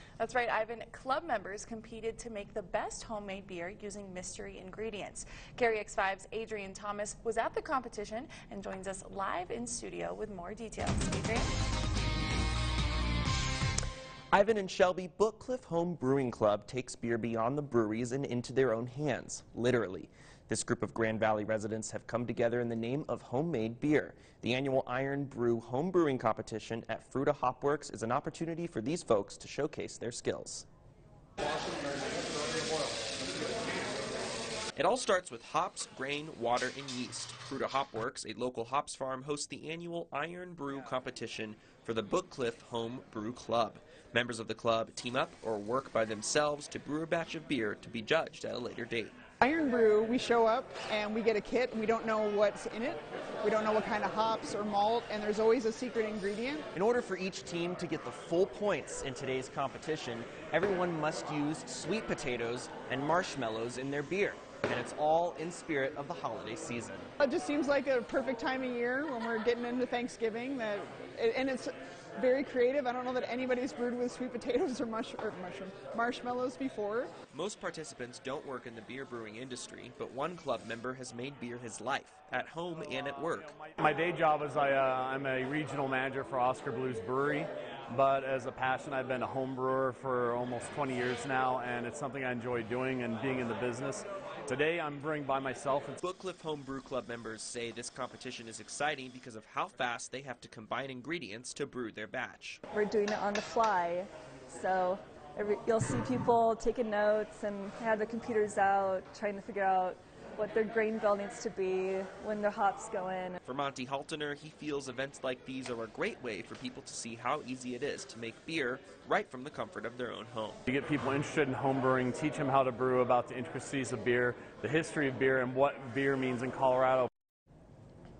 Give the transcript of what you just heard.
That's right, Ivan. Club members competed to make the best homemade beer using mystery ingredients. KREX5's Adrian Thomas was at the competition and joins us live in studio with more details. Adrian? Ivan and Shelby Bookcliff Home Brewing Club takes beer beyond the breweries and into their own hands, literally. This group of Grand Valley residents have come together in the name of homemade beer. The annual Iron Brew home brewing competition at Fruita Hopworks is an opportunity for these folks to showcase their skills. It all starts with hops, grain, water, and yeast. Fruita Hopworks, a local hops farm, hosts the annual Iron Brew competition for the Bookcliff Home Brew Club. Members of the club team up or work by themselves to brew a batch of beer to be judged at a later date. Iron Brew, we show up and we get a kit and we don't know what's in it. We don't know what kind of hops or malt, and there's always a secret ingredient. In order for each team to get the full points in today's competition, everyone must use sweet potatoes and marshmallows in their beer. And it's all in spirit of the holiday season. It just seems like a perfect time of year when we're getting into Thanksgiving. That, and it's very creative. I don't know that anybody's brewed with sweet potatoes or, mush, or mushroom, marshmallows before. Most participants don't work in the beer brewing industry, but one club member has made beer his life, at home and at work. My day job is I, uh, I'm a regional manager for Oskar Blues Brewery, but as a passion, I've been a home brewer for almost 20 years now, and it's something I enjoy doing and being in the business. Today, I'm brewing by myself. Bookcliff Home Brew Club members say this competition is exciting because of how fast they have to combine ingredients to brew their batch. We're doing it on the fly, so every, you'll see people taking notes and have their computers out, trying to figure out what their grain bill needs to be, when their hops go in. For Monty Haltener, he feels events like these are a great way for people to see how easy it is to make beer right from the comfort of their own home. You get people interested in home brewing, teach them how to brew about the intricacies of beer, the history of beer, and what beer means in Colorado.